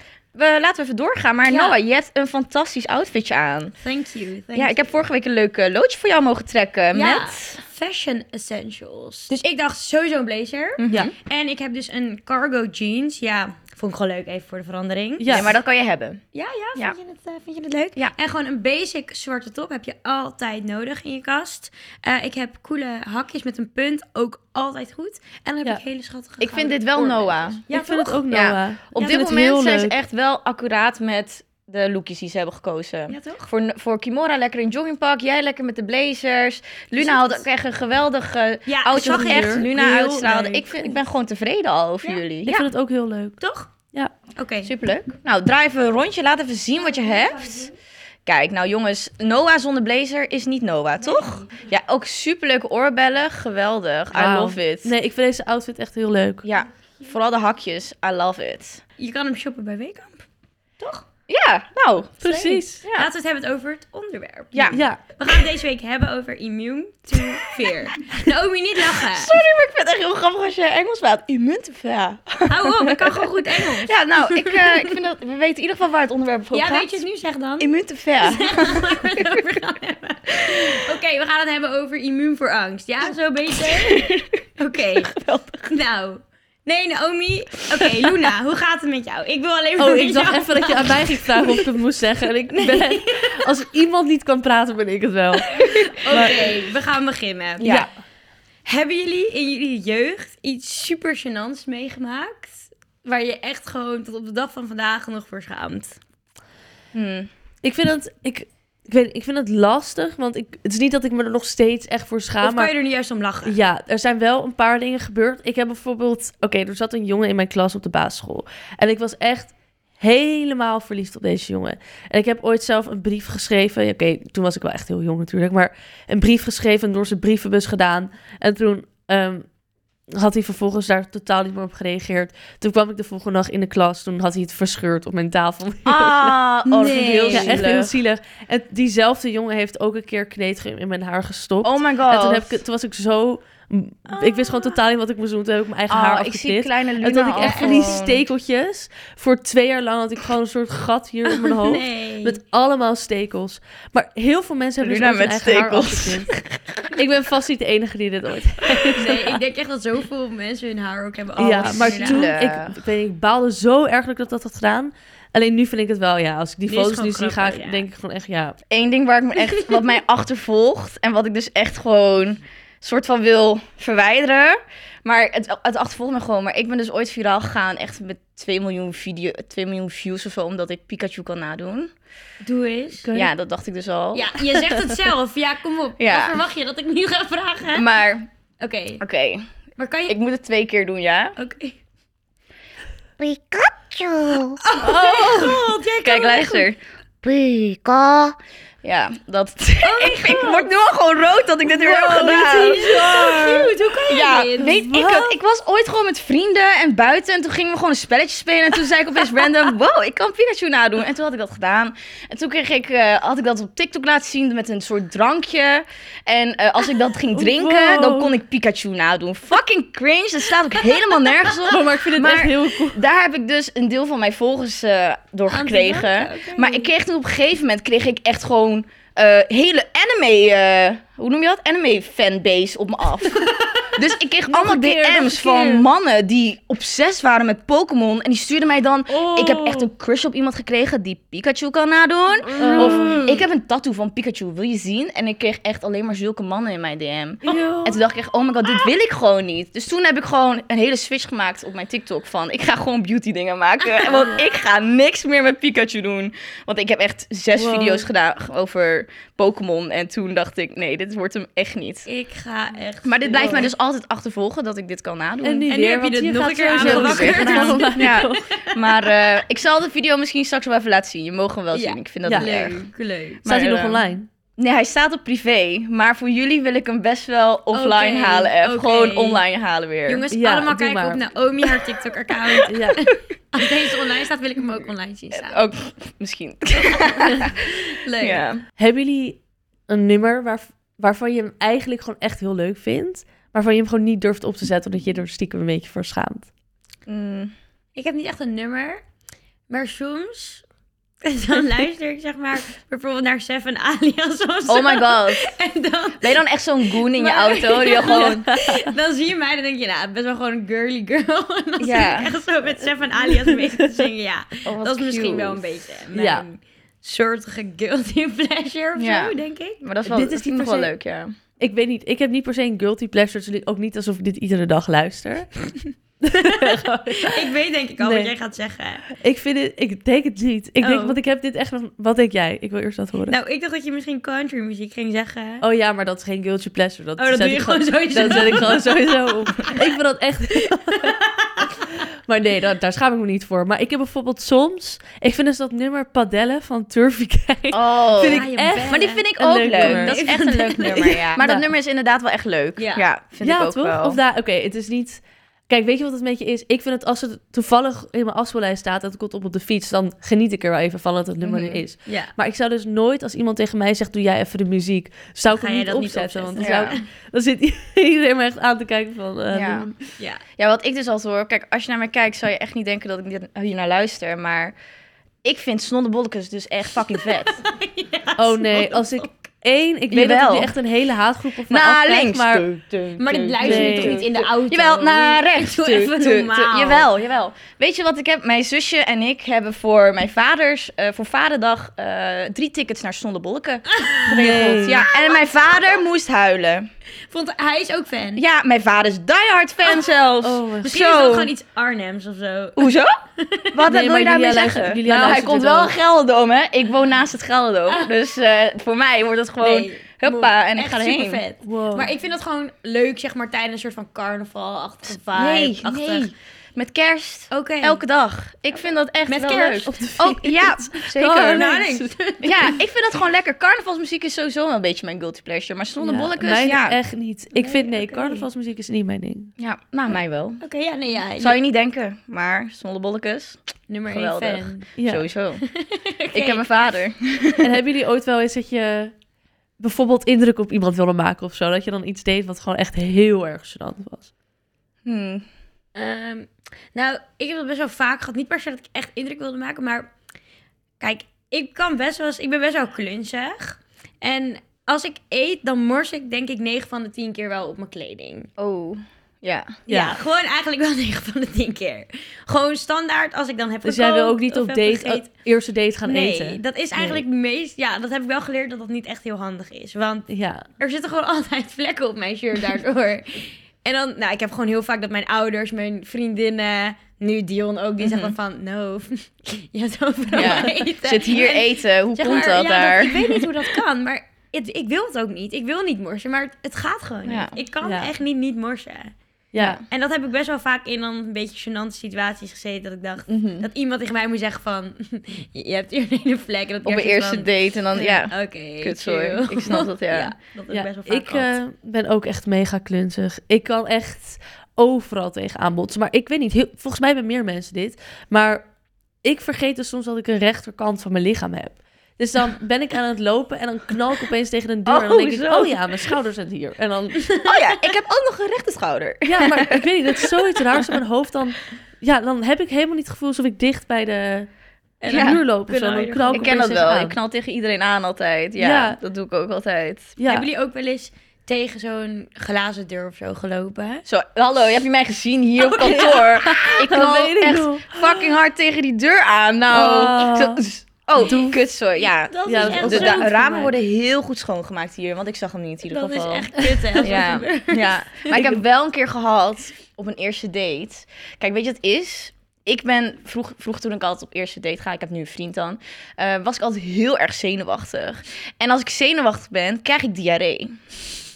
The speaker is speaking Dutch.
We, laten we even doorgaan. Maar Ja. Noah, je hebt een fantastisch outfitje aan. Thank you. thank ja, you. ik heb vorige week een leuk eh, loodje voor jou mogen trekken. Ja, Met... Fashion Essentials. Dus ik dacht sowieso een blazer. Mhm. Ja. En ik heb dus een cargo jeans. Ja, vond ik gewoon leuk even voor de verandering. Ja. Nee, maar dat kan je hebben. Ja, ja, Ja. vind, Je, het, eh, vind je het leuk? Ja. En gewoon een basic zwarte top heb je altijd nodig in je kast. Eh, ik heb coole hakjes met een punt, ook altijd goed. En dan heb Ja. ik hele schattige Ik vind gouden dit wel oorbellen. Noah. Ja, ik vind toch? het ook Ja. Noah. Op Ik dit vind het heel moment zijn ze leuk. echt wel accuraat met de lookjes die ze hebben gekozen. Ja, toch? Voor, voor Kimora lekker in joggingpak, jij lekker met de blazers. Luna het. had ook echt een geweldige Ja, outfit Ah, zag die ik. echt Luna Heel uitstraalde. leuk. Ik, vind, ik ben gewoon tevreden al over Ja. jullie. Ik Ja, vind het ook heel leuk. Toch? Ja. Oké. superleuk. Nou, draai even een rondje. Laat even zien wat je hebt. Kijk, nou jongens, Noah zonder blazer is niet Noah, toch? Ja, ook superleuke oorbellen. Geweldig. I Wauw. love it. Nee, ik vind deze outfit echt heel leuk. Ja, vooral de hakjes. I love it. Je kan hem shoppen bij Weekamp. Toch? Ja, nou. Precies. Ja. Laten we het hebben over het onderwerp. Ja. Ja, We gaan het deze week hebben over immune to fear. Naomi, niet lachen. Sorry, maar ik vind het echt heel grappig als je Engels praat. Immuntefa. Hou op, ik kan gewoon goed Engels. Ja, nou, ik, eh, ik vind dat... We weten in ieder geval waar het onderwerp over Ja, gaat. weet je het nu? Zeg dan. Immuntefa. waar we het over gaan hebben. Oké, we gaan het hebben over immuun voor angst. Ja, zo beter? Oké. Nou. Nee, Naomi. Oké, Luna, hoe gaat het met jou? Ik wil alleen maar Oh, met ik dacht jou even dat je aan mij ging vragen of ik het moest zeggen. En ik ben, als iemand niet kan praten, ben ik het wel. Oké, we gaan beginnen. Ja. Hebben jullie in jullie jeugd iets super gênants meegemaakt? Waar je echt gewoon tot op de dag van vandaag nog voor schaamt? Hmm. Ik vind het, ik, ik, weet, ik vind het lastig, want ik, het is niet dat ik me er nog steeds echt voor schaam. of maar kan je er nu juist om lachen? Ja, er zijn wel een paar dingen gebeurd. Ik heb bijvoorbeeld... Oké, er zat een jongen in mijn klas op de basisschool. En ik was echt helemaal verliefd op deze jongen. En ik heb ooit zelf een brief geschreven. Ja, Oké, toen was ik wel echt heel jong natuurlijk. Maar een brief geschreven en door zijn brievenbus gedaan. En toen ehm, had hij vervolgens daar totaal niet meer op gereageerd. Toen kwam ik de volgende dag in de klas. Toen had hij het verscheurd op mijn tafel. Ah, oh, dat vind ik Nee. heel ja, echt zielig. heel zielig. En diezelfde jongen heeft ook een keer knetgum in mijn haar gestopt. Oh my god. En toen, heb ik, toen was ik zo... Ik wist gewoon totaal niet wat ik moest doen. Toen heb ik mijn eigen haar Ah, ik zie afgeknipt. kleine Luna en toen had ik al echt van die gewoon. stekeltjes. Voor twee jaar lang had ik gewoon een soort gat hier in mijn hoofd. Nee. Met allemaal stekels. Maar heel veel mensen hebben dus Luna ook hun met eigen haar stekels. afgeknipt. ik ben vast niet de enige die dit ooit Nee, ik denk echt dat zoveel mensen hun haar ook hebben Ja, afgesneden. maar Oh, zielig. toen... Ik, ik, weet, niet, ik baalde zo erg dat ik dat had gedaan. Alleen nu vind ik het wel, ja. Als ik die Nu is het foto's nu zie, gewoon ga ik, grappig, ja. denk ik gewoon echt, ja. Eén ding waar ik me echt, wat mij achtervolgt en wat ik dus echt gewoon soort van wil verwijderen. Maar het, het achtervolgt me gewoon. Maar ik ben dus ooit viraal gegaan, echt met 2 miljoen, video, 2 miljoen views of zo, omdat ik Pikachu kan nadoen. Doe eens. Oké. Ja, dat dacht ik dus al. Ja, je zegt het zelf. Ja, kom op. Ja. Mm. Wat verwacht je dat ik nu ga vragen? Oké. Maar oké, Maar kan je... ik moet het twee keer doen, ja? Oké. Pikachu. God, jij kan Oh. Kijk, het echt luister. Pika. Ja, dat. ik, ik word nu al gewoon rood dat ik dit weer heb gedaan. goed. Zo cute. Hoe kan je Ja, dit? weet ik het. Ik was ooit gewoon met vrienden en buiten. En toen gingen we gewoon een spelletje spelen. En toen zei ik opeens random, wow, ik kan Pikachu nadoen. En toen had ik dat gedaan. En toen kreeg ik, eh, had ik dat op TikTok laten zien met een soort drankje. En eh, als ik dat ging drinken, Wow. dan kon ik Pikachu nadoen. Fucking cringe. Dat staat ook helemaal nergens op. Oh, maar ik vind het Maar- echt heel cool. Daar heb ik dus een deel van mijn volgers eh, Ah, door Aan te gekregen. werken, oké. Maar ik kreeg toen op een gegeven moment kreeg ik echt gewoon eh, hele anime. eh, hoe noem je dat? Anime fanbase op me af. dus ik kreeg allemaal een keer, nog een DM's van keer. mannen die obsessief waren met Pokémon. En die stuurden mij dan. Oh. Ik heb echt een crush op iemand gekregen die Pikachu kan nadoen. Mm. Of ik heb een tattoo van Pikachu, wil je zien? En ik kreeg echt alleen maar zulke mannen in mijn DM. Yo. En toen dacht ik echt, oh my god, dit wil ik gewoon niet. Dus toen heb ik gewoon een hele switch gemaakt op mijn TikTok van... ik ga gewoon beauty dingen Ah. maken, want ik ga niks meer met Pikachu doen. Want ik heb echt zes Wow. video's gedaan over Pokémon. En toen dacht ik, nee, dit wordt hem echt niet. Ik ga echt... Maar dit blijft mij dus altijd achtervolgen dat ik dit kan nadoen. En nu, En nu weer, heb je want dit nog gaat een keer sowieso aangewakkerd. weer gedaan. Ja. Ja. Maar eh, ik zal de video misschien straks wel even laten zien. Je mag hem wel Ja. zien, ik vind dat Ja. niet erg. Leuk, leuk. Staat hij Maar, nog eh, online? Nee, hij staat op privé. Maar voor jullie wil ik hem best wel offline Oké, halen. Even oké. gewoon online halen weer. Jongens, Ja, allemaal doe kijken maar. op Naomi, haar TikTok-account. Ja. Als deze online staat, wil ik hem ook online zien staan. Ook misschien. Leuk. Oh, Ja. Hebben jullie een nummer waar, waarvan je hem eigenlijk gewoon echt heel leuk vindt, waarvan je hem gewoon niet durft op te zetten omdat je er stiekem een beetje voor schaamt? Mm. Ik heb niet echt een nummer, maar soms... Dan luister ik zeg maar bijvoorbeeld naar Seven Alias of zo. Oh my god. En dan, Ben je dan echt zo'n goon in je Maar- auto? Die dan gewoon... dan zie je mij dan denk je, nou, best wel gewoon een girly girl. En dan Ja. zit ik echt zo met Seven Alias mee te zingen, ja. Oh, wat Dat is misschien cute. wel een beetje mijn Ja. soortige guilty pleasure of Ja. zo, denk ik. Maar dat is wel, Dit is dat niet vind ik per se- wel leuk, ja. Ik weet niet, ik heb niet per se een guilty pleasure, dus ook niet alsof ik dit iedere dag luister. Ik weet denk ik al Nee. wat jij gaat zeggen. ik vind het, ik denk het niet. Ik denk, Oh. want ik heb dit echt nog. Wat denk jij? Ik wil eerst dat horen. Nou, ik dacht dat je misschien country muziek ging zeggen. Oh ja, maar dat is geen guilty pleasure. Dat, Oh, dat zet doe je ik gewoon sowieso. Dat zet ik gewoon sowieso op. ik vind dat echt... maar nee, dat- daar schaam ik me niet voor. Maar ik heb bijvoorbeeld soms... Ik vind dus dat nummer Padellen van Turfy Kijk. Oh. vind Ah, ik je echt... bent- Maar die vind ik Een ook leuk leuk. nummer. Dat is Ik echt vind een leuk het nummer, ja. Maar dat Ja. nummer is inderdaad wel echt leuk. Ja. Ja, vind ja, ik ook toch? wel. Of daar... Oké, het is niet... Kijk, weet je wat het met je is? Ik vind het als het toevallig in mijn afspeellijst staat... dat komt op op de fiets, dan geniet ik er wel even van dat het nummer Mhm. er is. Ja. Maar ik zou dus nooit, als iemand tegen mij zegt... doe jij even de muziek, zou ik Ga hem jij niet dat niet opzetten. want dan, opzetten? zou ik- dan zit iedereen me echt aan te kijken van... eh, Ja. Ja. Ja, wat ik dus altijd hoor. Kijk, als je naar mij kijkt, zou je echt niet denken dat ik niet- hier naar luister. Maar ik vind Snollebollekes dus echt fucking vet. Oh nee, als ik één... Ik weet dat ik Jawel. nu echt een hele haatgroep op me naar afkrijg, links. Nou, maar... Teun, teun, Maar teun, dit luister je Nee. toch niet in de auto? Jawel, naar rechts. Doe Tu, even tu, tu. normaal. Jawel, jawel. Weet je wat ik heb? Mijn zusje en ik hebben voor mijn vaders, eh, voor vaderdag, eh, drie tickets naar Snollebolleke geregeld. Nee. Ja, en mijn vader moest huilen. Vond, hij is ook fan. Ja, mijn vader is diehard fan zelfs. Dus Oh, mijn Misschien is dat Zo. gewoon iets Arnhems of zo. Hoezo? Wat Nee, wil maar je daarmee Julia zeggen? luistert- Julia nou, hij luistert komt dit wel ook. in Gelderdoom, hè? Ik woon naast het Gelderdoom. Dus eh, voor mij wordt het gewoon... Nee, huppa, en ik echt ga erheen. supervet. Wow. Maar ik vind dat gewoon leuk, zeg maar, tijdens een soort van carnaval-achtige vibe. Nee, achtig. nee. Met kerst. Oké. Elke dag. Ik vind dat echt Oh, Met wel kerst leuk. op de Ook, ja, zeker. Oh, Nou, nee. nee. Ja, ik vind dat gewoon lekker. Carnavalsmuziek is sowieso wel een beetje mijn guilty pleasure. Maar zonder bolletjes, Mij ja. echt niet. Ik vind, nee, oké. carnavalsmuziek is niet mijn ding. ja. Nou, mij wel. Oké, ja, nee, ja. Zou je niet denken, maar zonder bolletjes, nummer Geweldig. één fan. Ja. sowieso. Ik heb mijn vader. En hebben jullie ooit wel eens dat je bijvoorbeeld indruk op iemand wilde maken of zo? Dat je dan iets deed wat gewoon echt heel erg gênant was? Hm. Ehm, nou, ik heb dat best wel vaak gehad. Niet per se dat ik echt indruk wilde maken, maar kijk, ik kan best wel eens, ik ben best wel klunzig. En als ik eet, dan mors ik denk ik 9 van de 10 keer wel op mijn kleding. Oh, ja. Ja, Ja. gewoon eigenlijk wel 9 van de 10 keer. Gewoon standaard als ik dan heb Dus jij wil gekookt ook niet of op heb date, gegeten. op eerste date gaan nee, eten? dat is eigenlijk meest... Ja, dat heb ik wel geleerd dat dat niet echt heel handig is. Want Ja. er zitten gewoon altijd vlekken op mijn shirt daardoor. en dan, nou, ik heb gewoon heel vaak dat mijn ouders, mijn vriendinnen, nu Dion ook, die zeggen van, no, je hebt Mhm. overal Ja. eten. Zit hier En eten, hoe zeg komt maar, dat ja, daar? ik weet niet hoe dat kan, maar het- ik wil het ook niet. Ik wil niet morsen, maar het, het gaat gewoon Ja. niet. Ik kan Ja. echt niet niet morsen. Ja. En dat heb ik best wel vaak in dan een beetje gênante situaties gezeten, dat ik dacht... Mhm. Mm. Dat iemand tegen mij moet zeggen van, je hebt hier een hele vlek. En dat ik Op een echt zoiets eerste van, date en dan, ja. Oké, Kutzooi. chill. Ik snap dat, ja. dat heb ik Ja, best wel vaak ik gehad. eh, ben ook echt mega klunzig. Ik kan echt overal tegen aanbotsen. Maar ik weet niet, heel, volgens mij hebben meer mensen dit. Maar ik vergeet dus soms dat ik een rechterkant van mijn lichaam heb. Dus dan ben ik aan het lopen en dan knal ik opeens tegen een deur. en dan Oh, denk ik, zo. oh ja, mijn schouders zijn hier. En dan, Oh ja, ik heb ook nog een rechte schouder. ja, maar ik weet niet, dat is zoiets raars in mijn hoofd. Dan, ja, dan heb ik helemaal niet het gevoel alsof ik dicht bij de, de Ja, muur loop. of zo. knal je Dan er knal ik, Ik ken dat opeens wel. tegenaan. Ik knal tegen iedereen aan altijd. Ja, Ja. dat doe ik ook altijd. Ja. Hebben jullie ook wel eens tegen zo'n glazen deur of zo gelopen? Zo, hallo, heb je mij gezien hier op kantoor? Ik knal weet ik echt nog. fucking hard tegen die deur aan. Nou, Oh. Ik zo- zzz. oh, kut zo. Ja, Dat Ja, is dat echt is de ook zo. zo. da- ramen mij. worden heel goed schoongemaakt hier, want ik zag hem niet in ieder Dat is geval. echt kut, hè? als dat Ja, gebeurt. ja, maar ik heb wel een keer gehad op een eerste date. Kijk, weet je wat het is? Ik ben vroeg, vroeg toen ik altijd op eerste date ga, ik heb nu een vriend dan, eh, was ik altijd heel erg zenuwachtig. En als ik zenuwachtig ben, krijg ik diarree.